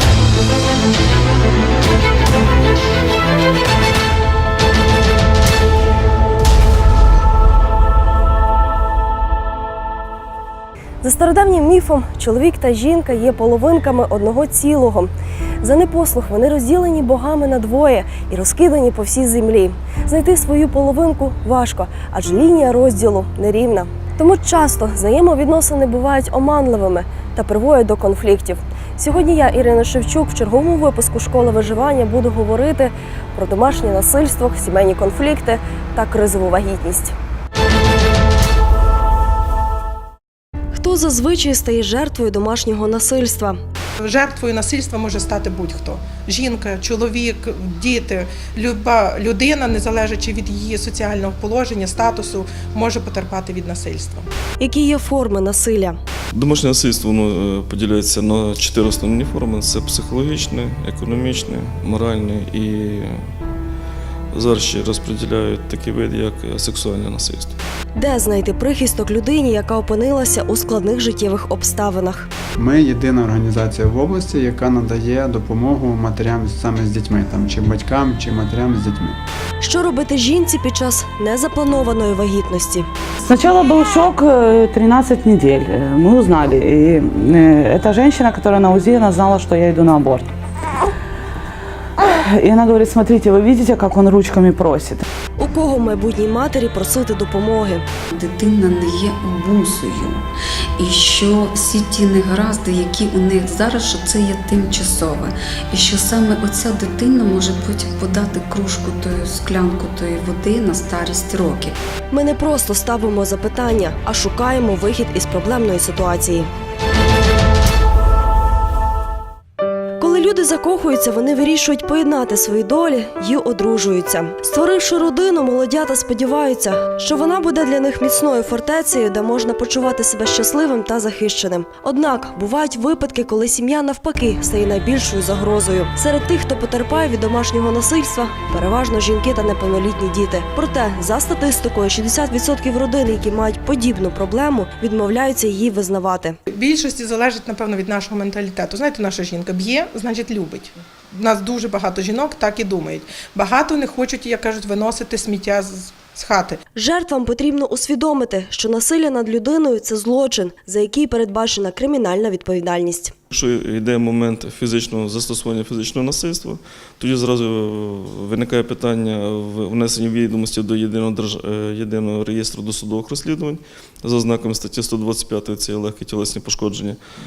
back. За стародавнім міфом, чоловік та жінка є половинками одного цілого. За непослух вони розділені богами на двоє і розкидані по всій землі. Знайти свою половинку важко, адже лінія розділу нерівна. Тому часто взаємовідносини бувають оманливими та приводять до конфліктів. Сьогодні я, Ірина Шевчук, в черговому випуску школи виживання буду говорити про домашнє насильство, сімейні конфлікти та кризову вагітність. Хто зазвичай стає жертвою домашнього насильства? Жертвою насильства може стати будь-хто: жінка, чоловік, діти, люба людина, не залежачи від її соціального положення, статусу, може потерпати від насильства. Які є форми насилля? Домашнє насильство воно е, поділяється на чотири основні форми: це психологічне, економічне, моральне і зараз ще розподіляють такі види, як е, сексуальне насильство. Де знайти прихисток людині, яка опинилася у складних життєвих обставинах? Ми єдина організація в області, яка надає допомогу матерям саме з дітьми, там чи батькам, чи матерям з дітьми. Що робити жінці під час незапланованої вагітності? Спочатку был шок э, 13 недель. Э, узнали. И э, эта женщина, которая на узі она знала, что я йду на аборт. И она говорит, смотрите, вы видите, как он ручками просит. У кого майбутній матері просити допомоги? дитина не є бусою, і що всі ті негаразди, які у них зараз, що це є тимчасове, і що саме оця дитина може потім подати кружку тої склянку тої води на старість років. Ми не просто ставимо запитання, а шукаємо вихід із проблемної ситуації. Люди закохуються, вони вирішують поєднати свої долі і одружуються. Створивши родину, молодята сподіваються, що вона буде для них міцною фортецею, де можна почувати себе щасливим та захищеним. Однак бувають випадки, коли сім'я навпаки стає найбільшою загрозою. Серед тих, хто потерпає від домашнього насильства, переважно жінки та неповнолітні діти. Проте, за статистикою, 60% родин, які мають подібну проблему, відмовляються її визнавати. Більшості залежить, напевно, від нашого менталітету. Знаєте, наша жінка б'є, значить любить. У нас дуже багато жінок так і думають. Багато не хочуть, як кажуть, виносити сміття з, з хати. Жертвам потрібно усвідомити, що насилля над людиною це злочин, за який передбачена кримінальна відповідальність. Якщо йде момент фізичного застосування фізичного насильства, тоді зразу виникає питання в внесенні відомості до єдиного держ... е, єдиного реєстру досудових розслідувань за ознаками статті 125 це легкі тілесні пошкодження.